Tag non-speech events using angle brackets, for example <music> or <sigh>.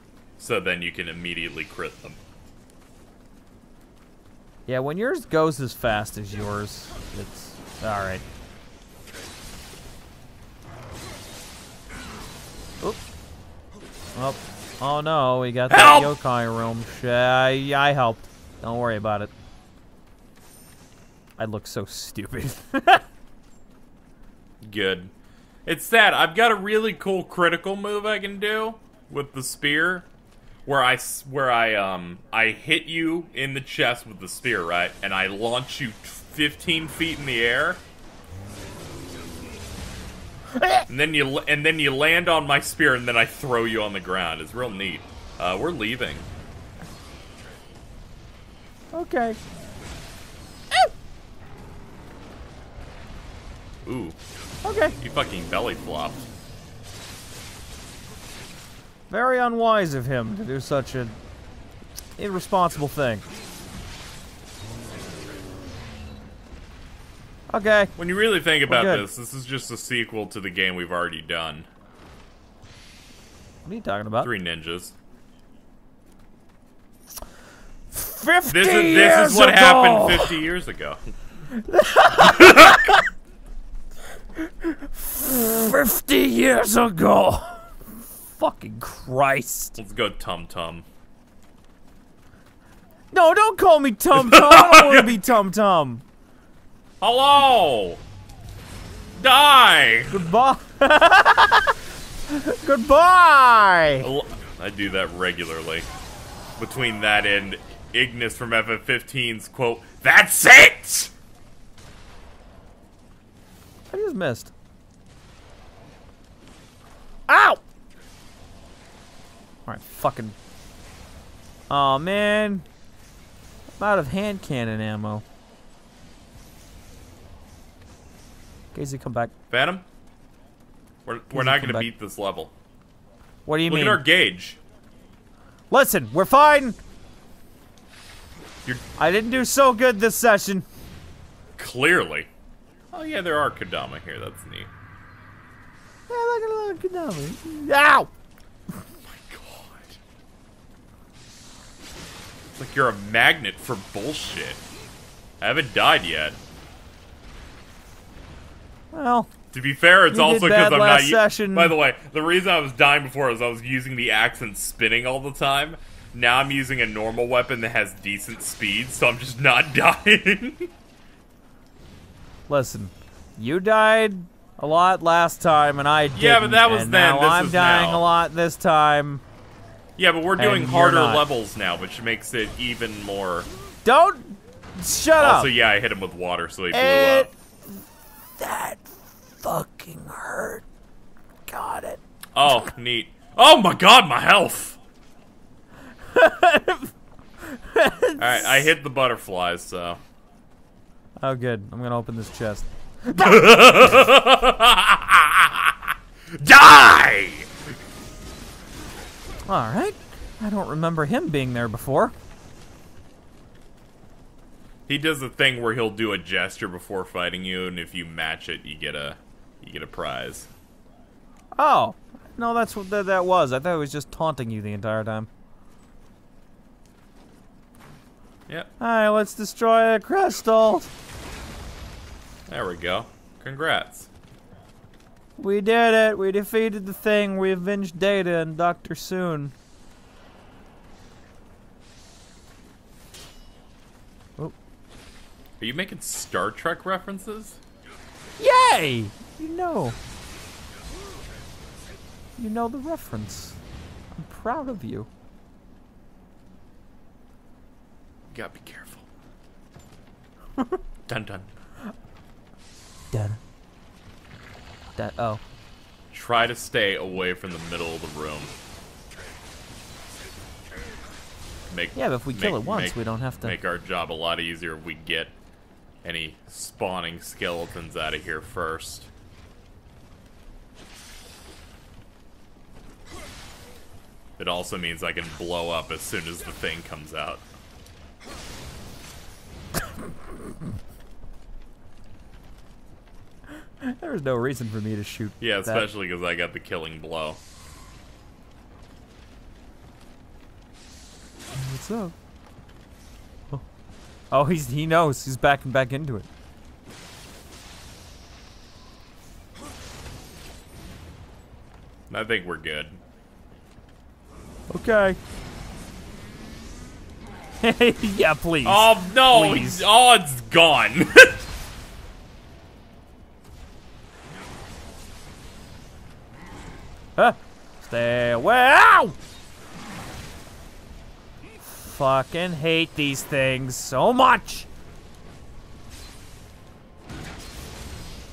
So then you can immediately crit them. Yeah, when yours goes as fast as yours, it's all right. Oop. Oh, oh no, we got that Help! yokai room. I, I helped. Don't worry about it. I look so stupid. <laughs> Good. It's sad. I've got a really cool critical move I can do with the spear, where I where I um I hit you in the chest with the spear, right, and I launch you 15 feet in the air, and then you and then you land on my spear, and then I throw you on the ground. It's real neat. Uh, we're leaving. okay. Ooh, Okay. you fucking belly flopped. Very unwise of him to do such an irresponsible thing. Okay. When you really think about this, this is just a sequel to the game we've already done. What are you talking about? Three ninjas. 50 This is this years is what ago! happened 50 years ago. <laughs> 50 years ago. Fucking Christ. Let's go Tum Tum. No, don't call me Tum <laughs> Tum. I don't want to be Tum Tum. Hello. Die. Goodbye. <laughs> Goodbye. I do that regularly. Between that and Ignis from FF15's quote, "That's it." I just missed. Ow! Alright, fucking. oh, man. I'm out of hand cannon ammo. Casey, come back. Phantom. We're, we're not going to beat this level. What do you Look mean? at our gauge. Listen, we're fine. You're I didn't do so good this session. clearly. Oh yeah, there are Kodama here. That's neat. Yeah, look at look at that. Ow! Oh my God. It's like you're a magnet for bullshit. I haven't died yet. Well, To be fair, it's also because I'm not. session. By the way, the reason I was dying before is I was using the axe and spinning all the time. Now I'm using a normal weapon that has decent speed, so I'm just not <laughs> dying. listen. You died a lot last time, and I didn't. Yeah, but that was and then, Now this I'm dying now. a lot this time. Yeah, but we're doing harder levels now, which makes it even more. Don't shut Also, up. yeah, I hit him with water, so he blew It- up. That fucking hurt. Got it. Oh, neat. Oh my god, my health! <laughs> Alright, I hit the butterflies, so. Oh, good. I'm gonna open this chest. <laughs> Die! All right. I don't remember him being there before. He does a thing where he'll do a gesture before fighting you, and if you match it, you get a you get a prize. Oh, no, that's what that, that was. I thought it was just taunting you the entire time. Yep, All right, let's destroy a crystal. there we go. Congrats. We did it. We defeated the thing. We avenged Data and Dr. Soong. Are you making Star Trek references? Yay! You know. You know the reference. I'm proud of you. You gotta be careful. <laughs> dun dun. Done. That oh. Try to stay away from the middle of the room. Make Yeah, but if we kill it once, make- we don't have to. make our job a lot easier if we get any spawning skeletons out of here first. It also means I can blow up as soon as the thing comes out. <laughs> There was no reason for me to shoot. Yeah, that. especially because I got the killing blow. What's up? Oh, he's he knows. He's backing back into it. I think we're good. Okay. <laughs> yeah, please. Oh no! Please. Oh, it's gone. <laughs> Huh? Stay away. Ow! Fucking hate these things so much.